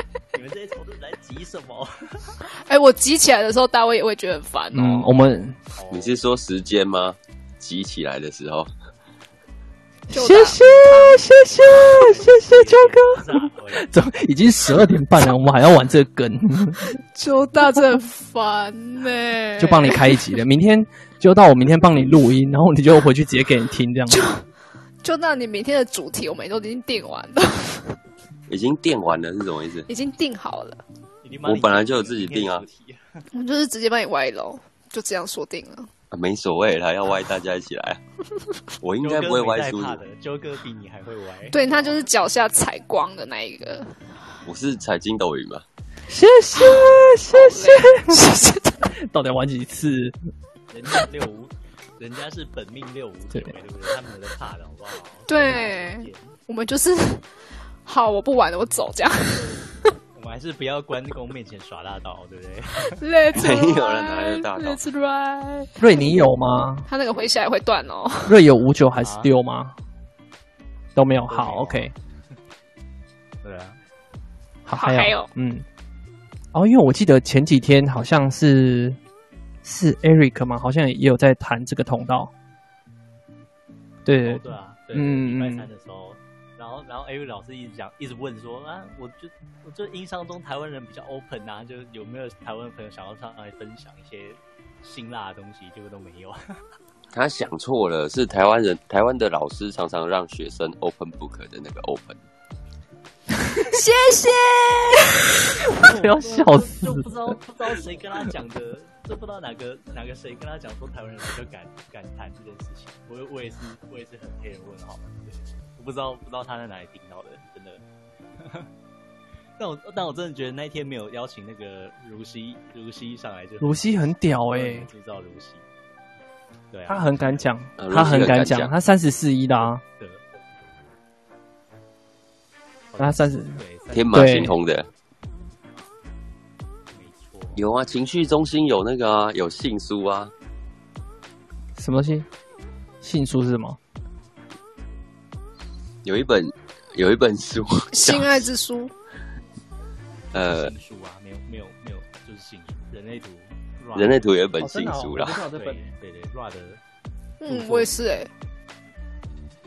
你们这些同事来急什么？哎、我急起来的时候，大卫也会觉得很烦哦、嗯，我们你是说时间吗？急起来的时候，就谢谢谢谢谢谢周哥，怎么已经十二点半了，我们还要玩这个梗，就大真的很烦呢、 就帮你开一集了，明天就到我明天帮你录音，然后你就回去直接给你听这样子，就那你明天的主题我们都已经定完了， 已经电完了是什么意思？已经定好了，我本来就有自己定啊我们就是直接帮你歪楼，就这样说定了。啊、没所谓啦，要歪大家一起来。啊我应应该不会歪输你怕，的，周哥比你还会歪。对他就是脚下采光的那一个，我是踩筋斗云嘛。谢谢谢谢，到底要玩几次？人家六五，人家是本命六五九，对不对？他们有在怕的好不好？对我们就是好，我不玩了，我走 这样。我们还是不要关公面前耍大刀，对不对？ Let's 哎没有人拿着 ride, 大刀 Let's ride。瑞你有吗？他那个回下来会断 哦。瑞有五九还是六吗？都没有，没有好，OK，对啊，好，好还有嗯，哦，因为我记得前几天好像是是 Eric 嘛，好像也有在谈这个通道，对，对啊，对，嗯礼拜三的时候。然后，然后 A 瑞老师一直讲，一直问说啊，我就我就印象中台湾人比较 open 啊，就是有没有台湾朋友想要上来分享一些辛辣的东西，结果都没有。他想错了，是台湾人，台湾的老师常常让学生 open book 的那个 open。谢谢。不 要笑死就不知道不知道谁跟他讲的，就不知道哪个哪个谁跟他讲说台湾人比较敢敢谈这件事情。我我也是我也是很黑人问号，对，我不知道不知道他在哪里听到的，真的。 但我但我真的觉得那一天没有邀请那个如熙如熙上来就鲁西很屌哎、哎，制造如熙，对啊，他很敢讲，呃他很敢鲁西很敢讲，讲他三十四一的啊，的，那算是对天三马对行空的，没错，有啊，情绪中心有那个啊，有信书啊，什么东西？信书是什么？有一本有一本书，心爱之 书，呃，杏树啊，没有没有没有，就是杏树，人类图，人类图有一哦本信书啦，对对对，Ra 的嗯，我也是哎、